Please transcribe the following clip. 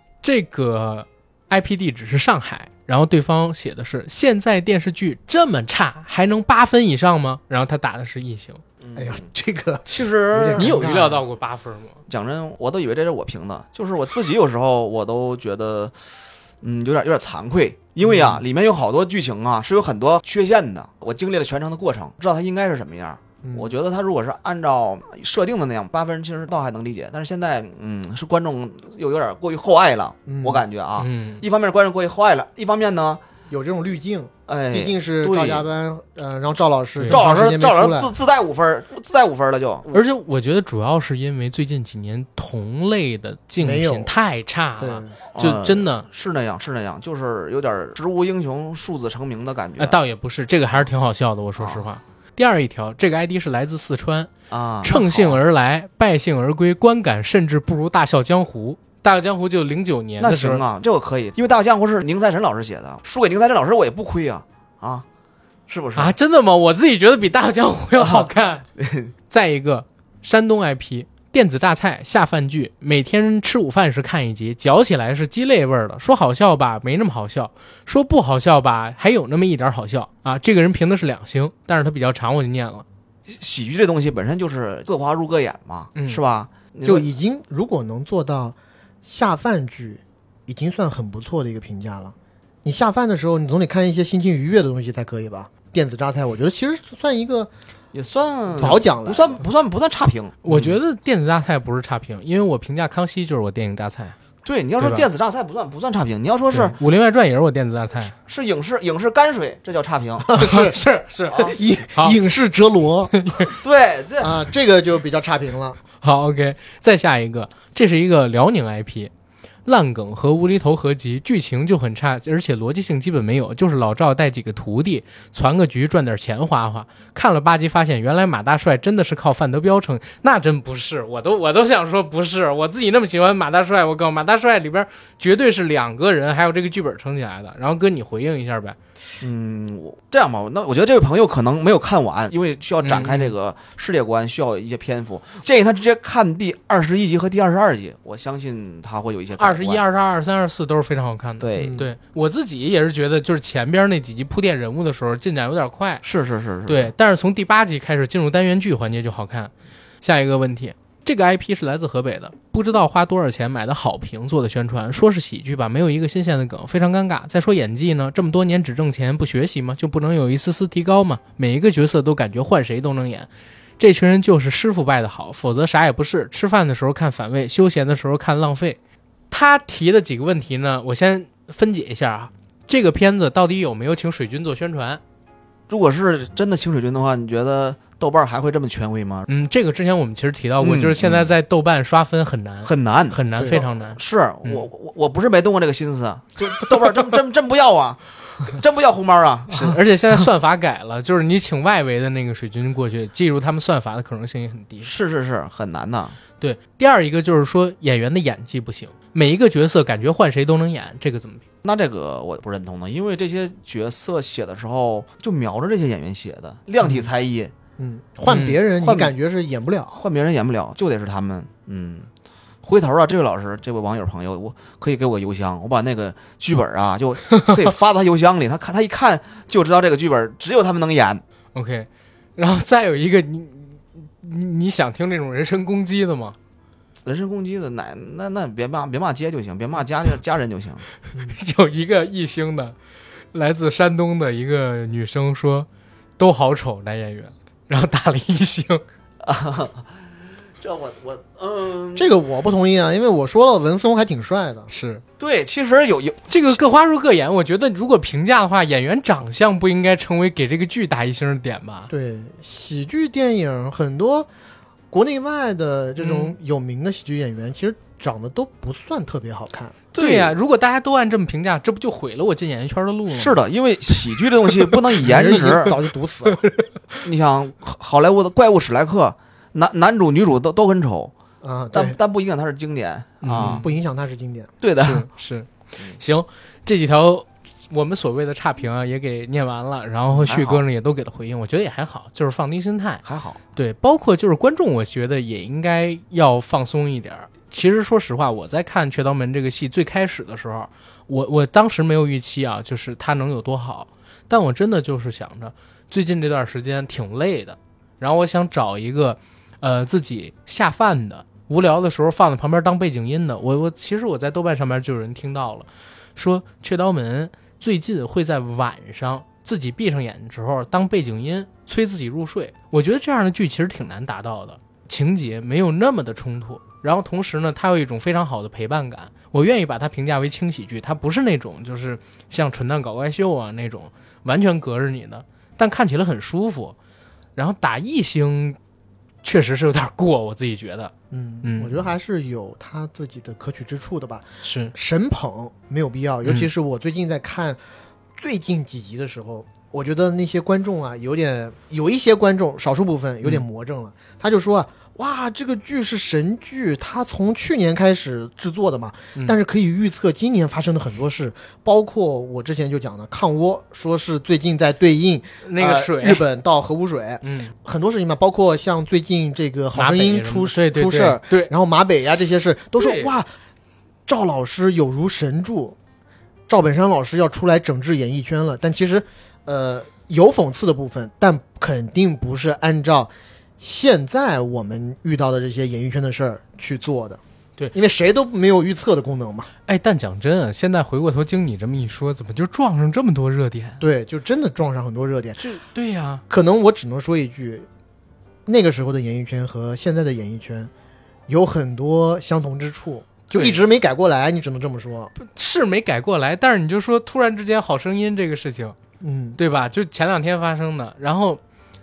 这个 IP 地址是上海，然后对方写的是现在电视剧这么差，还能八分以上吗？然后他打的是异形，哎呀，嗯这个其实你有预尴尬料到过八分吗？讲真，我都以为这是我评的，就是我自己有时候我都觉得，嗯，有点有点惭愧，因为嗯啊，里面有好多剧情啊是有很多缺陷的。我经历了全程的过程，知道它应该是什么样。嗯我觉得它如果是按照设定的那样，八分其实倒还能理解，但是现在，嗯，是观众又有点过于厚爱了，嗯我感觉啊，嗯，一方面观众过于厚爱了，一方面呢，有这种滤镜，哎，毕竟是赵家班，呃，让赵老师对赵老长时师间赵没出老师来自自带五分，自带五分了就。嗯而且我觉得主要是因为最近几年同类的竞没有品太差对了，就嗯真的。是那样，是那样，就是有点植物英雄数字成名的感觉哎啊，倒也不是，这个还是挺好笑的。我说实话，第二一条，这个 ID 是来自四川，啊。乘兴而来，败兴而归，观感甚至不如《大笑江湖》。《大笑江湖》就零九年那的时候行，啊，这我可以，因为《大江湖》是宁财神老师写的，输给宁财神老师我也不亏啊，啊，是不是？啊，真的吗？我自己觉得比《大笑江湖》要好看。再一个，山东 IP，电子榨菜下饭剧，每天吃午饭时看一集，嚼起来是鸡肋味儿的。说好笑吧，没那么好笑；说不好笑吧，还有那么一点好笑啊。这个人评的是两星，但是他比较长，我就念了。喜剧这东西本身就是各花入各眼嘛，嗯是吧？你就说已经如果能做到下饭剧，已经算很不错的一个评价了。你下饭的时候，你总得看一些心情愉悦的东西才可以吧？电子榨菜，我觉得其实算一个也算褒奖了，嗯不算不算不算差评。我觉得电子榨菜不是差评，因为我评价康熙就是我电影榨菜，对，你要说对吧电子榨菜不算不算差评，你要说不是《武林外传》也是我电子榨菜，是影视影视泔水，这叫差 评。是 是是，影好影视折罗对，这啊，这个就比较差评了。 好，OK，再下一个，这是一个辽宁 IP，烂梗和无厘头合集，剧情就很差，而且逻辑性基本没有，就是老赵带几个徒弟攒个局赚点钱花花。看了八集，发现原来马大帅真的是靠范德彪成，那真不是，我都我都想说不是，我自己那么喜欢马大帅，我靠，马大帅里边绝对是两个人，还有这个剧本撑起来的。然后哥，你回应一下呗。嗯，我这样吧，那我觉得这位朋友可能没有看完，因为需要嗯展开这个世界观，需要一些篇幅。建议他直接看第二十一集和第二十二集，我相信他会有一些改二观十一、二十二、二三、二四都是非常好看的。对嗯对我自己也是觉得，就是前边那几集铺垫人物的时候进展有点快，是是是是，对，但是从第八集开始进入单元剧环节就好看。下一个问题，这个 IP 是来自河北的，不知道花多少钱买的好评做的宣传，说是喜剧吧，没有一个新鲜的梗，非常尴尬。再说演技呢，这么多年只挣钱不学习吗？就不能有一丝丝提高吗？每一个角色都感觉换谁都能演。这群人就是师傅拜的好，否则啥也不是。吃饭的时候看反胃，休闲的时候看浪费。他提的几个问题呢，我先分解一下啊。这个片子到底有没有请水军做宣传？如果是真的清水君的话，你觉得豆瓣还会这么权威吗？嗯，这个之前我们其实提到过，嗯就是现在在豆瓣刷分很难，很难。很难，对非常难。是嗯我我我不是没动过这个心思，啊就豆瓣真真真不要啊， 真不要红包啊！是，而且现在算法改了，就是你请外围的那个水军过去，进入他们算法的可能性也很低。 是是是，很难的。对，第二一个就是说演员的演技不行，每一个角色感觉换谁都能演，这个怎么评？那这个我不认同的，因为这些角色写的时候就瞄着这些演员写的，量体裁衣，嗯，换别人你换感觉是演不了，换别人演不了，就得是他们。嗯，回头啊，这位老师，这位网友朋友，我可以给我邮箱，我把那个剧本啊， 就可以发到他邮箱里，他看他一看就知道这个剧本只有他们能演。 OK，然后再有一个你。你你想听这种人身攻击的吗？ 人身攻击的，那那那别骂别骂街就行，别骂家家人就行。有一个一星的，来自山东的一个女生说，都好丑男演员，然后打了一星。 这我我嗯，这个我不同意啊，因为我说了文松还挺帅的，是， 对，其实有有这个各花入各眼，我觉得如果评价的话，演员长相不应该成为给这个剧打一星的点吧？对，喜剧电影很多国内外的这种有名的喜剧演员，其实长得都不算特别好看。对呀、如果大家都按这么评价，这不就毁了我进演艺圈的路吗？是的，因为喜剧这东西不能以 颜人家已值经。早就毒死了你想好好莱坞的怪物史莱克，男男主女主都都很丑，啊，但对，但不影响它是经典啊嗯。不影响它是经典。对的，是是，行，这几条我们所谓的差评啊也给念完了，然后旭哥呢也都给了回应，我觉得也还好，就是放低心态。 还好。对，包括就是观众，我觉得也应该要放松一点儿。其实说实话，我在看《雀刀门》这个戏最开始的时候，我我当时没有预期啊，就是它能有多好。但我真的就是想着，最近这段时间挺累的，然后我想找一个，呃，自己下饭的，无聊的时候放在旁边当背景音的。我我其实我在豆瓣上面就有人听到了，说《雀刀门》最近会在晚上自己闭上眼的时候当背景音催自己入睡。我觉得这样的剧其实挺难达到的，情节没有那么的冲突，然后同时呢，它有一种非常好的陪伴感。我愿意把它评价为轻喜剧，它不是那种就是像《蠢蛋搞怪秀啊》那种完全隔着你的，但看起来很舒服。然后打一星确实是有点过，我自己觉得嗯嗯我觉得还是有他自己的可取之处的吧。是神捧没有必要，嗯尤其是我最近在看最近几集的时候，我觉得那些观众啊，有点有一些观众，少数部分有点魔怔了。他就说啊，哇，这个剧是神剧，它从去年开始制作的嘛，嗯但是可以预测今年发生的很多事，包括我之前就讲的抗倭，说是最近在对应那个呃水，日本到核污水嗯，很多事情嘛，包括像最近这个好声音出对对出对事儿，对，然后马北呀、这些事都说对哇，赵老师有如神助，赵本山老师要出来整治演艺圈了。但其实，呃，有讽刺的部分，但肯定不是按照现在我们遇到的这些演艺圈的事儿去做的。对因为谁都没有预测的功能嘛。哎，但讲真啊，现在回过头经你这么一说，怎么就撞上这么多热点？对，就真的撞上很多热点。对呀、可能我只能说一句，那个时候的演艺圈和现在的演艺圈有很多相同之处，就对一直没改过来，你只能这么说。是没改过来，但是你就说突然之间《好声音》这个事情，嗯，对吧？就前两天发生的，然后